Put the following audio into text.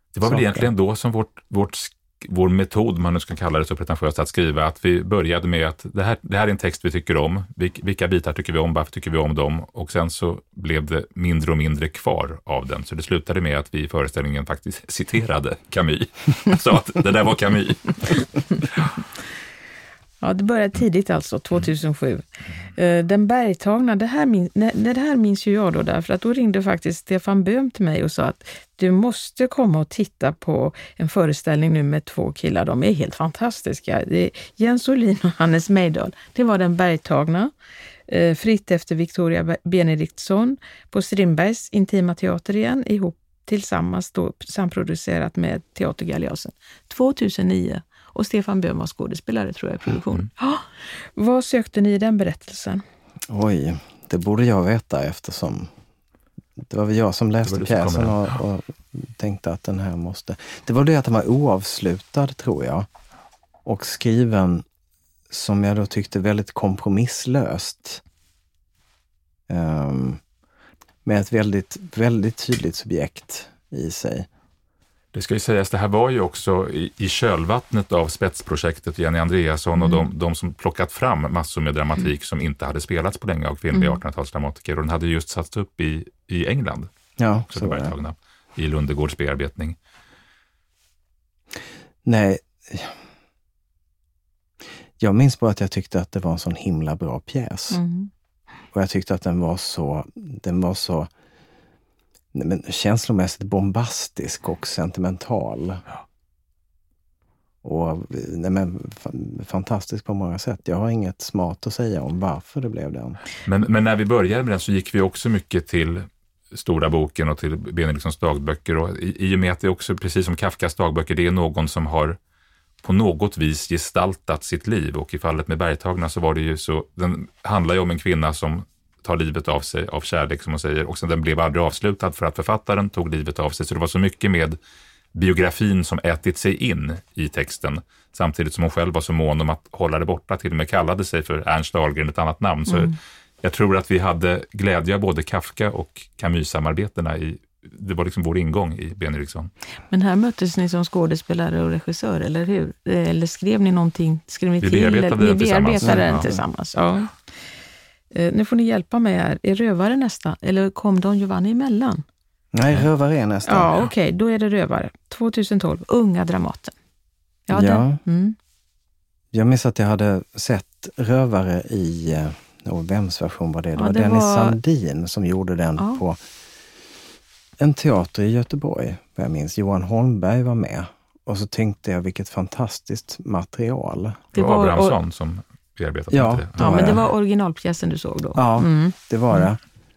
Det var saker. väl egentligen då som vårt, vårt, vår metod, man nu ska kalla det så pretentiöst, att skriva, att vi började med att det här, det här är en text vi tycker om. Vilka bitar tycker vi om? Varför tycker vi om dem? Och sen så blev det mindre och mindre kvar av den. Så det slutade med att vi i föreställningen faktiskt citerade Camus. Sa att det där var Camus. Ja, det började tidigt alltså, 2007. Eh, den bergtagna, det här, min, det här minns ju jag då därför att då ringde faktiskt Stefan Böhm till mig och sa att du måste komma och titta på en föreställning nu med två killar. De är helt fantastiska. Det är Jens Olin och Hannes Mejdal. Det var den bergtagna. Eh, fritt efter Victoria Benediktsson på Strindbergs Intima Teater igen, ihop tillsammans då samproducerat med Teater Galeasen 2009. Och Stefan Böhm var skådespelare tror jag i produktionen. Mm. Oh, vad sökte ni i den berättelsen? Oj, det borde jag veta eftersom det var väl jag som läste pjäsen och, och, tänkte att den här måste... Det var det att den var oavslutad, tror jag. Och skriven som jag då tyckte väldigt kompromisslöst. Um, med ett väldigt, väldigt tydligt subjekt, i sig. Det ska ju sägas, det här var ju också i, i kölvattnet av spetsprojektet Jenny Andreasson och de, de som plockat fram massor med dramatik som inte hade spelats på länge av kvinnliga 1800-talsdramatiker. Och den hade just satts upp i, i England, Ja, så var det. tagna, i Lundegårds bearbetning. Nej. Jag minns bara att jag tyckte att det var en sån himla bra pjäs. Mm. Och jag tyckte att den var så, den var så men, känslomässigt bombastisk och sentimental. Och nej, men, fa- fantastisk på många sätt. Jag har inget smart att säga om varför det blev den. Men, men när vi började med den så gick vi också mycket till Stora boken och till Benediktsons dagböcker. Och i, I och med att det också, precis som Kafkas dagböcker, det är någon som har på något vis gestaltat sitt liv. Och i fallet med Bergtagna så var det ju så, den handlar ju om en kvinna som tar livet av sig av kärlek som hon säger och sen den blev aldrig avslutad för att författaren tog livet av sig. Så det var så mycket med biografin som ätit sig in i texten samtidigt som hon själv var så mån om att hålla det borta, till och med kallade sig för Ernst Dahlgren, ett annat namn. Så jag tror att vi hade glädje av både Kafka och Camus-samarbetena. I, det var liksom vår ingång i Benediktsson. Men här möttes ni som skådespelare och regissör, eller hur? Eh, Eller skrev ni någonting? Skrev ni Vi till? bearbetade eller- den ni tillsammans. bearbetade den Ja. tillsammans. Ja. Eh, Nu får ni hjälpa mig här. Är Rövare nästa? Eller kom Don Giovanni emellan? Nej, Rövare är nästa. Ja, okej. Då är det Rövare. 2012. Unga Dramaten. Ja, Ja. Mm. Jag minns att jag hade sett Rövare i, eh, och vems version var det? Det Ja, var det Dennis var- Sandin som gjorde den Ja. på en teater i Göteborg, vad jag minns. Johan Holmberg var med. Och så tänkte jag vilket fantastiskt material. Det var- Abrahamsson som bearbetade Ja. det. Ja, var men det var originalpjäsen du såg då? Ja, Mm. det var det.